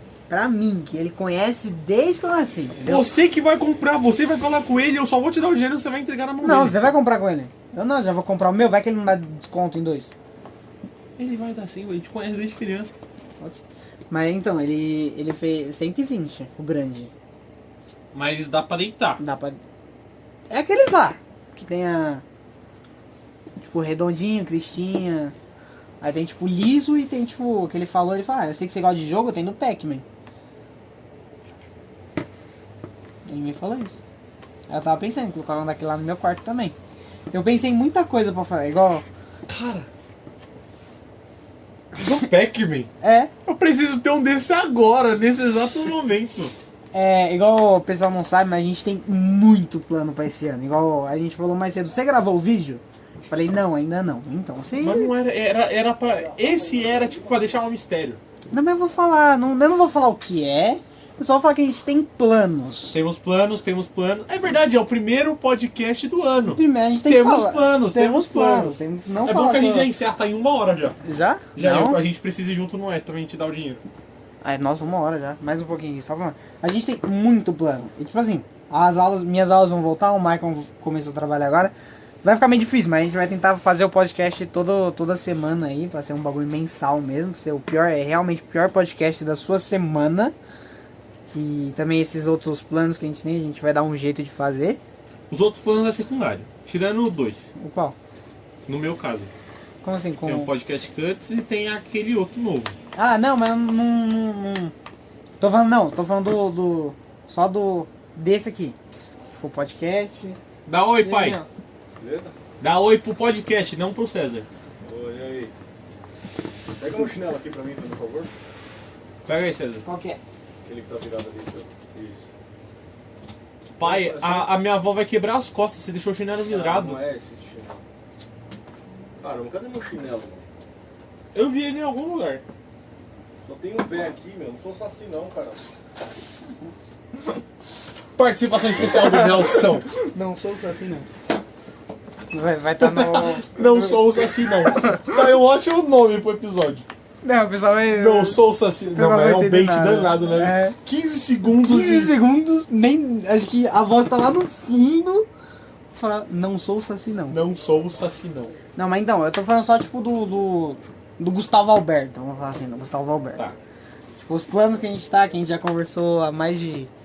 Pra mim, que ele conhece desde que eu nasci. entendeu? Você que vai comprar, você vai falar com ele, eu só vou te dar o dinheiro e você vai entregar na mão Não, dele. você vai comprar com ele. Eu não, já vou comprar o meu, vai que ele não dá desconto em dois. Ele vai dar assim, a gente conhece desde criança. Pode ser. Mas então, ele, ele fez 120, o grande. Mas dá pra deitar. Dá pra. É aqueles lá. Que tem a. Tipo, redondinho, cristinha. Aí tem tipo liso e tem tipo. o Que ele falou, ele fala, ah, eu sei que você gosta de jogo, tem no Pac-Man. Ele me falou isso. Aí eu tava pensando, em colocar um daquele lá no meu quarto também. Eu pensei em muita coisa pra falar, igual. Cara. Do Pac-Man. É, Eu preciso ter um desse agora, nesse exato momento. É, igual o pessoal não sabe, mas a gente tem muito plano pra esse ano. Igual a gente falou mais cedo. Você gravou o vídeo? Falei, não, ainda não. Então, se. Mas não era, era, era pra. Esse era tipo pra deixar um mistério. Não, mas eu vou falar. Não, eu não vou falar o que é. Eu só vou falar que a gente tem planos. Temos planos, temos planos. É verdade, é o primeiro podcast do ano. Primeiro, a gente tem temos que falar. planos, temos planos. Tem- não é falar bom que a gente só- já encerra, tá em uma hora já. Já? Já não? a gente precisa ir junto no extra pra gente dar o dinheiro. Ai, nossa, uma hora já. Mais um pouquinho aqui, só pra... A gente tem muito plano. E tipo assim, as aulas, minhas aulas vão voltar, o Michael começou a trabalhar agora. Vai ficar meio difícil, mas a gente vai tentar fazer o podcast todo, toda semana aí, pra ser um bagulho mensal mesmo, pra ser o pior, é realmente o pior podcast da sua semana. Que também esses outros planos que a gente tem, a gente vai dar um jeito de fazer. Os outros planos é secundário. Tirando dois, O qual? no meu caso. Como assim? Tem um Como... podcast Cuts e tem aquele outro novo. Ah, não, mas não, não, não- Tô falando, não, tô falando do. do- só do. desse aqui. Tipo, podcast. Dá oi, pai. Beleza? Dá oi pro podcast, não pro César. Oi, e aí? Pega um chinelo aqui pra mim, por favor. Pega aí, César. Qual que é? Aquele que tá virado ali. seu. Isso. Pai, Nossa, a, a minha avó vai quebrar as costas, você deixou o chinelo Ah, virado. Não é esse chinelo. Caramba, cadê meu chinelo, mano? Eu vi ele em algum lugar. Só tem um pé aqui, meu. Não sou saci não, cara. Participação especial do Nelson. Não sou assim não. Vai vai tá no. Não sou o Saci, não. Tá, eu acho o nome pro episódio. Não, o pessoal vai. Não sou o Saci. Não, não mas é vai um entender bait nada. danado, né? É. 15 segundos 15 e... segundos, nem. Acho que a voz tá lá no fundo. Fala, não sou o Saci não. Não sou o Saci, não. Não, mas então, eu tô falando só tipo do. do, do Gustavo Alberto, vamos falar assim, do Gustavo Alberto. Tá. Tipo, os planos que a gente tá, que a gente já conversou há mais de